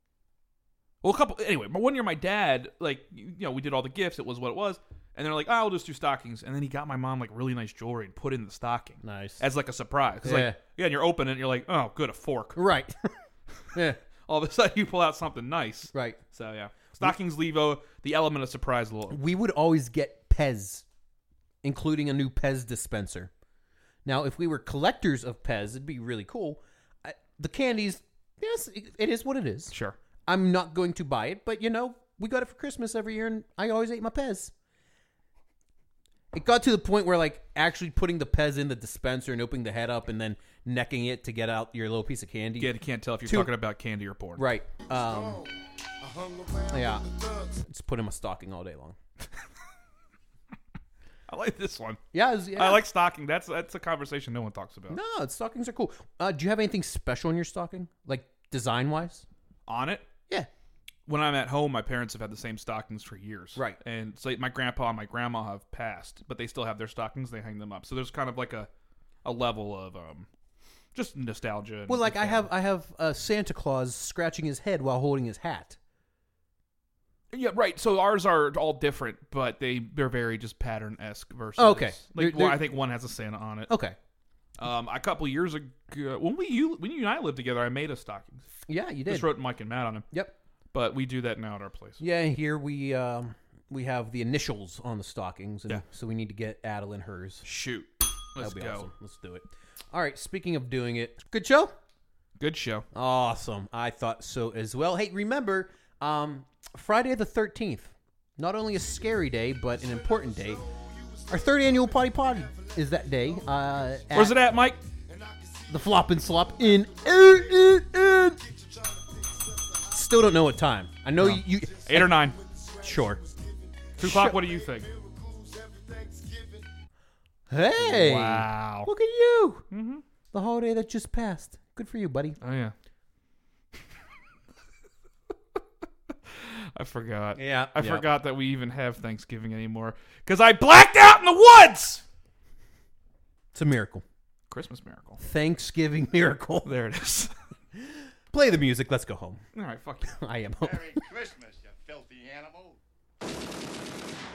Well, a couple. Anyway, but one year, my dad, like you know, we did all the gifts. It was what it was, and they're like, "I'll just do stockings." And then he got my mom like really nice jewelry and put it in the stocking Nice. as like a surprise. 'Cause, Yeah. Like, yeah, and you're opening it, and you're like, "Oh, good, a fork." Right. yeah. all of a sudden you pull out something nice. Right. So yeah, stockings leave uh, the element of surprise a little. we would always get Pez, including a new Pez dispenser. Now, if we were collectors of Pez, it'd be really cool. I, the candies, yes, it, it is what it is. Sure. I'm not going to buy it, but you know, we got it for Christmas every year, and I always ate my Pez. It got to the point where, like, actually putting the Pez in the dispenser and opening the head up and then necking it to get out your little piece of candy. Yeah, you can't tell if you're Two- talking about candy or porn. Right. Um, I hung around yeah. with the thugs. Just put in my stocking all day long. I like this one. Yeah, it was- yeah. I like stocking. That's that's a conversation no one talks about. No, stockings are cool. Uh, do you have anything special in your stocking, like design wise? On it, Yeah. when I'm at home, my parents have had the same stockings for years. Right. And so my grandpa and my grandma have passed, but they still have their stockings. They hang them up. So there's kind of like a, a level of um, just nostalgia. And Well, like I nostalgia. have, I have uh, Santa Claus scratching his head while holding his hat. Yeah, right. So ours are all different, but they they're very just pattern esque versus. Okay. They're- Like well, they're- I think one has a Santa on it. Okay. Um, a couple years ago, when we you when you and I lived together, I made a stocking. Yeah, you did. Just wrote Mike and Matt on him, Yep. but we do that now at our place. Yeah, here we um, we have the initials on the stockings, and Yeah. so we need to get Adeline hers. Shoot, That'll let's go. be awesome. Let's do it. All right. Speaking of doing it, good show. Good show. Awesome. I thought so as well. Hey, remember, um, Friday the 13th, not only a scary day, but an important day. Our third annual Potty Potty is that day. Uh, at Where's it at, Mike? The Flop and Slop in. in- in- Still don't know what time. I know you, you. Eight or nine? Sure. Two o'clock. What do you think? Hey. Wow. Look at you. Mm-hmm. The holiday that just passed. Good for you, buddy. Oh yeah. I forgot. Yeah, I yeah. forgot that we even have Thanksgiving anymore because I blacked out in the woods. It's a miracle. Christmas miracle. Thanksgiving miracle. There it is. Play the music. Let's go home. All right, fuck you. I am home. Merry Christmas, you filthy animal.